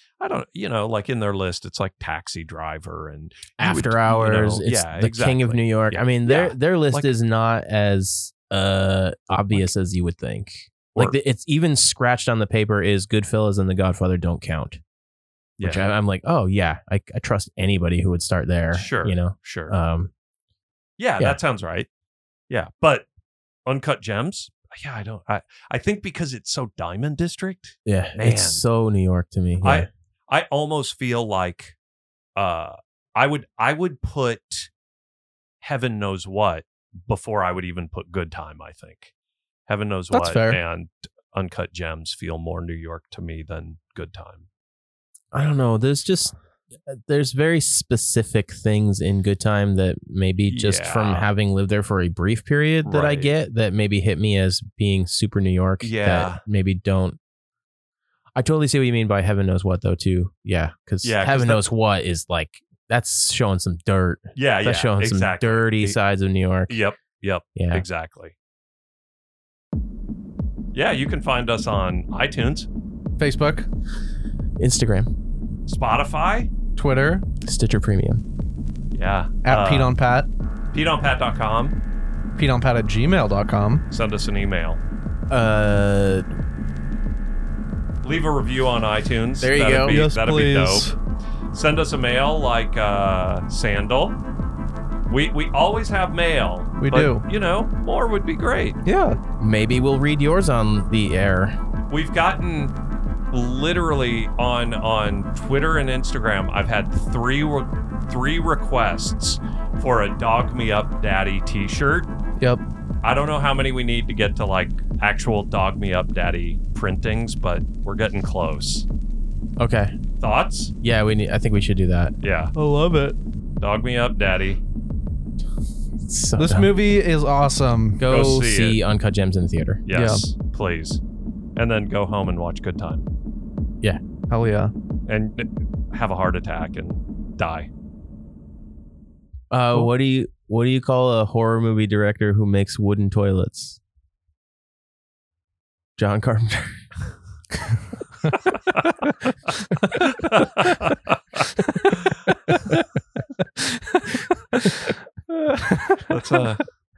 I don't, you know, like in their list, it's like Taxi Driver and you would- After you Hours, know, it's yeah, the king of exactly. New York. Yeah. I mean, their Yeah. their list Like- is not as uh, obvious as you would think. Like Or- the, it's even scratched on the paper is Goodfellas and The Godfather don't count. yeah, Which I, I'm like, oh yeah, I, I trust anybody who would start there. Sure. you know. sure. Um, yeah, yeah. that sounds right. Yeah, but Uncut Gems, yeah, I don't. I I think because it's so Diamond District, yeah, Man. it's so New York to me. Yeah. I I almost feel like, uh, I would I would put Heaven knows what before I would even put Good Time. I think Heaven knows That's what fair. and Uncut Gems feel more New York to me than Good Time. I don't know. There's just uh, there's very specific things in Good Time that maybe just from Yeah. having lived there for a brief period that I Right. get that maybe hit me as being super New York. Yeah. That maybe don't. I totally see what you mean by heaven knows what though too. Yeah, because Yeah, 'cause heaven that- knows what is like that's showing some dirt. Yeah, That's yeah, showing exactly. some dirty E- sides of New York. Yep, yep. Yeah. Exactly. Yeah, you can find us on iTunes, Facebook, Instagram, Spotify. Twitter, Stitcher Premium. Yeah. at uh, Pete on Pat, PeteOnPat.com. Pete on Pat at gmail.com. Send us an email. Uh, Leave a review on iTunes. There you that'd go. Be, yes, that'd please. be dope. Send us a mail like uh, Sandal. We we always have mail. We but, do. You know, more would be great. Yeah, maybe we'll read yours on the air. We've gotten literally on on Twitter and Instagram. I've had three re- three requests for a "Dog Me Up, Daddy" T-shirt. yep. I don't know how many we need to get to like actual "Dog Me Up, Daddy" printings, but we're getting close. Okay. Thoughts? Yeah, we need. I think we should do that. Yeah, I love it. "Dog Me Up, Daddy." It's so This dumb. movie is awesome. Go, Go see, see Uncut Gems in the theater. Yes, please. And then go home and watch Good Time Hell yeah. and uh, have a heart attack and die. Uh, What do you What do you call a horror movie director who makes wooden toilets? John Carpenter. That's uh,